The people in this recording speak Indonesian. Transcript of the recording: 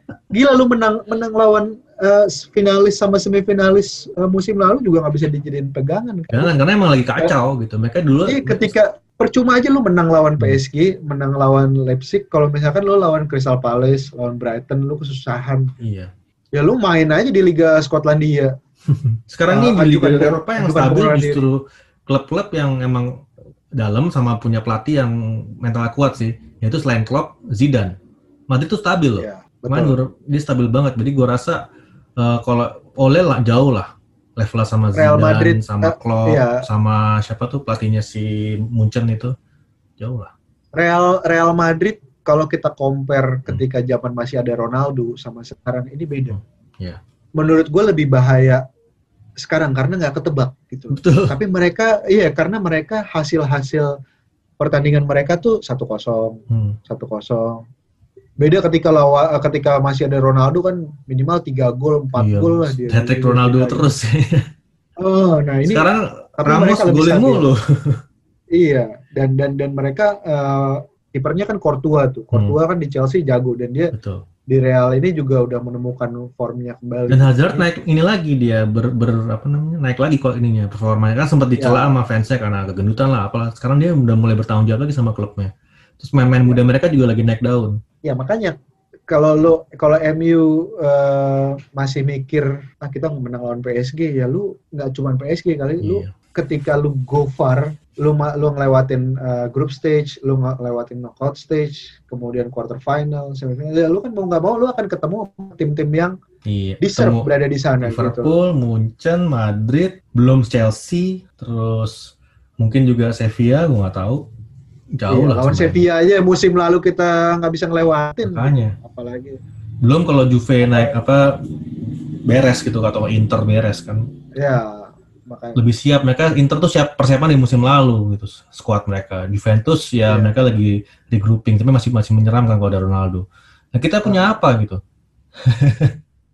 gila lu menang menang lawan eh, finalis sama semifinalis eh, musim lalu juga nggak bisa dijadiin pegangan. Kan? karena karena emang lagi kacau gitu mereka dulu Jadi ketika percuma aja lu menang lawan PSG, menang lawan Leipzig, kalau misalkan lu lawan Crystal Palace, lawan Brighton, lu kesusahan. iya Ya lu main aja di Liga Skotlandia. Sekarang Uh, nih di Liga Eropa yang stabil justru klub-klub yang emang dalam sama punya pelatih yang mental kuat sih. Yaitu selain Klopp, Zidane. Madrid tuh stabil loh. Ya, Kemarin betul. gua- dia stabil banget. Jadi gua rasa eh, kalau Ole lah jauh lah levelnya sama Zidane, Real Madrid, sama eh, Klopp, iya. sama siapa tuh pelatihnya si Munchen itu jauh lah. Real Real Madrid kalau kita compare ketika zaman masih ada Ronaldo sama sekarang ini beda. Hmm, iya. Menurut gue lebih bahaya sekarang karena nggak ketebak gitu. Betul. Tapi mereka iya karena mereka hasil-hasil pertandingan mereka tuh satu kosong Hmm. satu kosong. Beda ketika lawa ketika masih ada Ronaldo kan minimal tiga gol empat Iya. gol lah dia. Hat-trick Ronaldo terus. Oh, nah ini Sekarang Ramos golin mulu. Iya, dan dan dan mereka eh, kipernya kan Courtois tuh. Courtois Hmm. kan di Chelsea jago dan dia Betul. di Real ini juga udah menemukan formnya kembali. Dan Hazard naik ini lagi dia ber, ber- apa namanya naik lagi kok ininya performanya kan sempat dicela Ya. sama fansnya karena kegendutan lah apalah sekarang dia udah mulai bertanggung jawab lagi sama klubnya terus main-main muda mereka juga lagi naik daun Ya makanya kalau lo kalau MU eh, masih mikir ah kita menang lawan PSG ya lu nggak cuma PSG kali lu Iya. ketika lu go far lu lu ngelewatin eh, group stage lu ngelewatin knockout stage kemudian quarter final semifinal ya lu kan mau nggak mau lu akan ketemu tim-tim yang iya deserve berada di sana gitu Liverpool, Munchen, Madrid, belum Chelsea, terus mungkin juga Sevilla, gue nggak tahu. Jauh Iya, lah. lawan. Sevilla aja musim lalu kita nggak bisa ngelewatin Makanya. apalagi Belum kalau Juve naik apa beres gitu atau Inter beres kan. ya makanya Lebih siap mereka Inter tuh siap persiapan di musim lalu gitu squad mereka. Juventus ya Iya. mereka lagi regrouping tapi masih masih menyeramkan kalau ada Ronaldo. Nah, kita punya apa gitu?